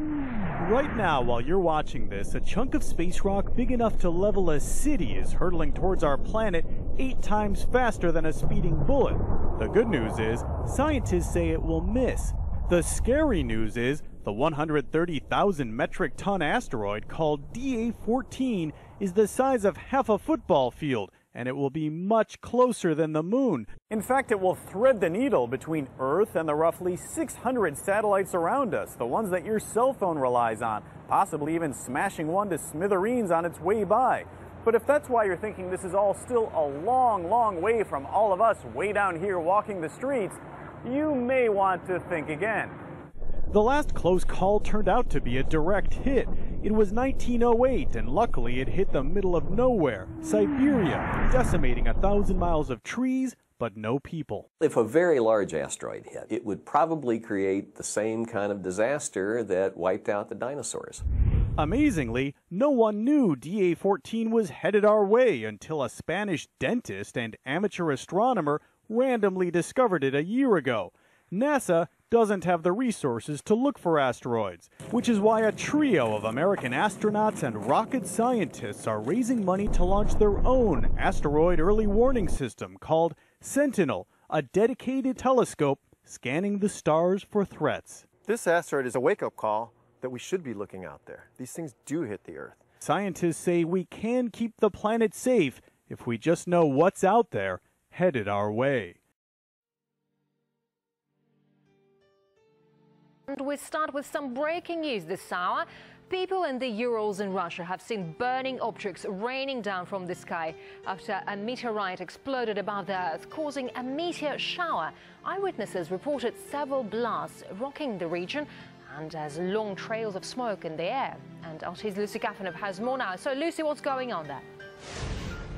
Right now, while you're watching this, a chunk of space rock big enough to level a city is hurtling towards our planet eight times faster than a speeding bullet. The good news is, scientists say it will miss. The scary news is, the 130,000 metric ton asteroid called DA 14 is the size of half a football field and it will be much closer than the moon. In fact, it will thread the needle between Earth and the roughly 600 satellites around us, the ones that your cell phone relies on, possibly even smashing one to smithereens on its way by. But if that's why you're thinking this is all still a long, long way from all of us way down here walking the streets, you may want to think again. The last close call turned out to be a direct hit. It was 1908, and luckily it hit the middle of nowhere, Siberia, decimating a thousand miles of trees, but no people. If a very large asteroid hit, it would probably create the same kind of disaster that wiped out the dinosaurs. Amazingly, no one knew DA 14 was headed our way until a Spanish dentist and amateur astronomer randomly discovered it a year ago. NASA doesn't have the resources to look for asteroids, which is why a trio of American astronauts and rocket scientists are raising money to launch their own asteroid early warning system called Sentinel, a dedicated telescope scanning the stars for threats. This asteroid is a wake up call that we should be looking out there. These things do hit the Earth. Scientists say we can keep the planet safe if we just know what's out there headed our way. And we start with some breaking news this hour. People in the Urals in Russia have seen burning objects raining down from the sky after a meteorite exploded above the Earth, causing a meteor shower. Eyewitnesses reported several blasts rocking the region and as long trails of smoke in the air. And RT's Lucy Kafanov has more now. So, Lucy, what's going on there?